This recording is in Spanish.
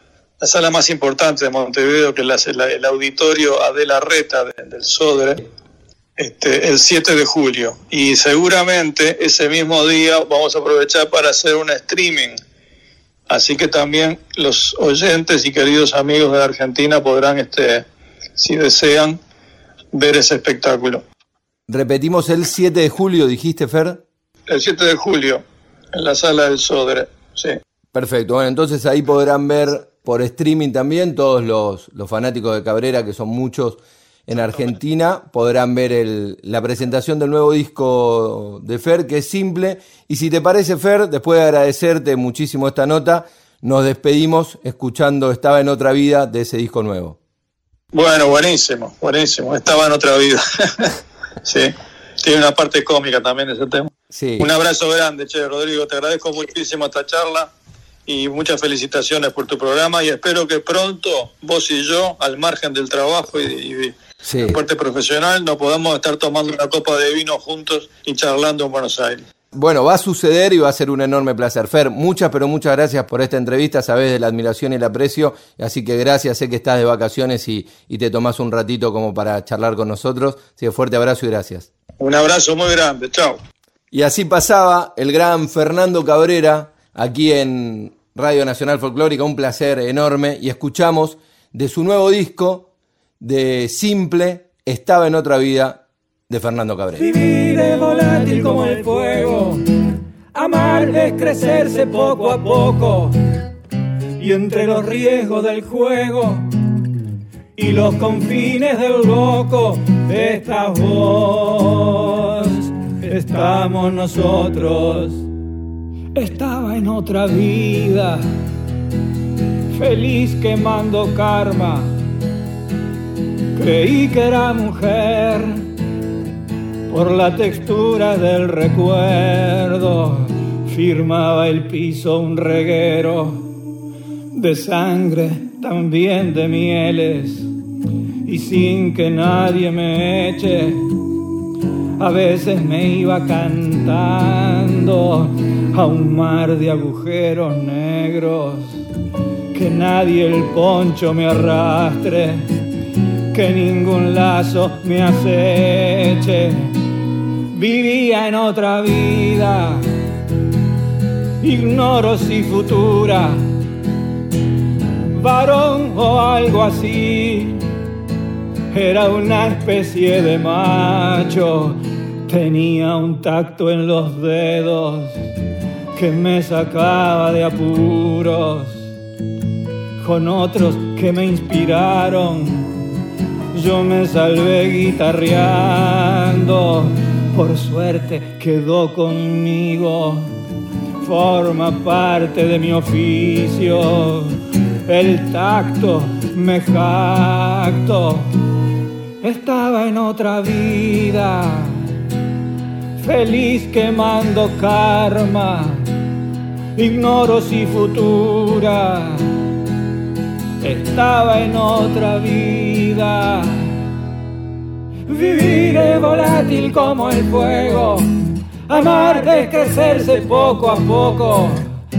la sala más importante de Montevideo, que es el auditorio Adela Reta del Sodre, este, el 7 de julio. Y seguramente ese mismo día vamos a aprovechar para hacer un streaming. Así que también los oyentes y queridos amigos de Argentina podrán, este, si desean, ver ese espectáculo. Repetimos el 7 de julio, dijiste, Fer. El 7 de julio, en la sala del Sodre, sí. Perfecto, bueno, entonces ahí podrán ver por streaming también todos los, los fanáticos de Cabrera, que son muchos en Argentina podrán ver la presentación del nuevo disco de Fer, que es simple. Y si te parece, Fer, después de agradecerte muchísimo esta nota, nos despedimos escuchando Estaba en otra vida de ese disco nuevo. Bueno, buenísimo, buenísimo. Estaba en otra vida. sí, tiene una parte cómica también ese tema. Sí. Un abrazo grande, Che, Rodrigo. Te agradezco muchísimo esta charla y muchas felicitaciones por tu programa y espero que pronto vos y yo, al margen del trabajo y, y sí. parte profesional, nos podamos estar tomando una copa de vino juntos y charlando en Buenos Aires. Bueno, va a suceder y va a ser un enorme placer. Fer, muchas, pero muchas gracias por esta entrevista. Sabes de la admiración y el aprecio. Así que gracias. Sé que estás de vacaciones y, te tomás un ratito como para charlar con nosotros. Así que fuerte abrazo y gracias. Un abrazo muy grande. Chao. Y así pasaba el gran Fernando Cabrera aquí en Radio Nacional Folclórica. Un placer enorme. Y escuchamos de su nuevo disco, de Simple, Estaba en otra vida, de Fernando Cabrera. Vivir es volátil como el fuego, amar es crecerse poco a poco, y entre los riesgos del juego y los confines del loco, estás vos, estamos nosotros. Estaba en otra vida, feliz quemando karma Creí que era mujer por la textura del recuerdo. Firmaba el piso un reguero de sangre, también de mieles. Y sin que nadie me eche, a veces me iba cantando a un mar de agujeros negros. Que nadie el poncho me arrastre que ningún lazo me aceche. Vivía en otra vida, ignoro si futura. varón o algo así. Era una especie de macho, tenía un tacto en los dedos que me sacaba de apuros. Con otros que me inspiraron, yo me salvé guitarreando. Por suerte quedó conmigo, forma parte de mi oficio. El tacto me jacto, estaba en otra vida, feliz quemando karma, ignoro si futura, estaba en otra vida. Vivir es volátil como el fuego, amar es crecerse poco a poco,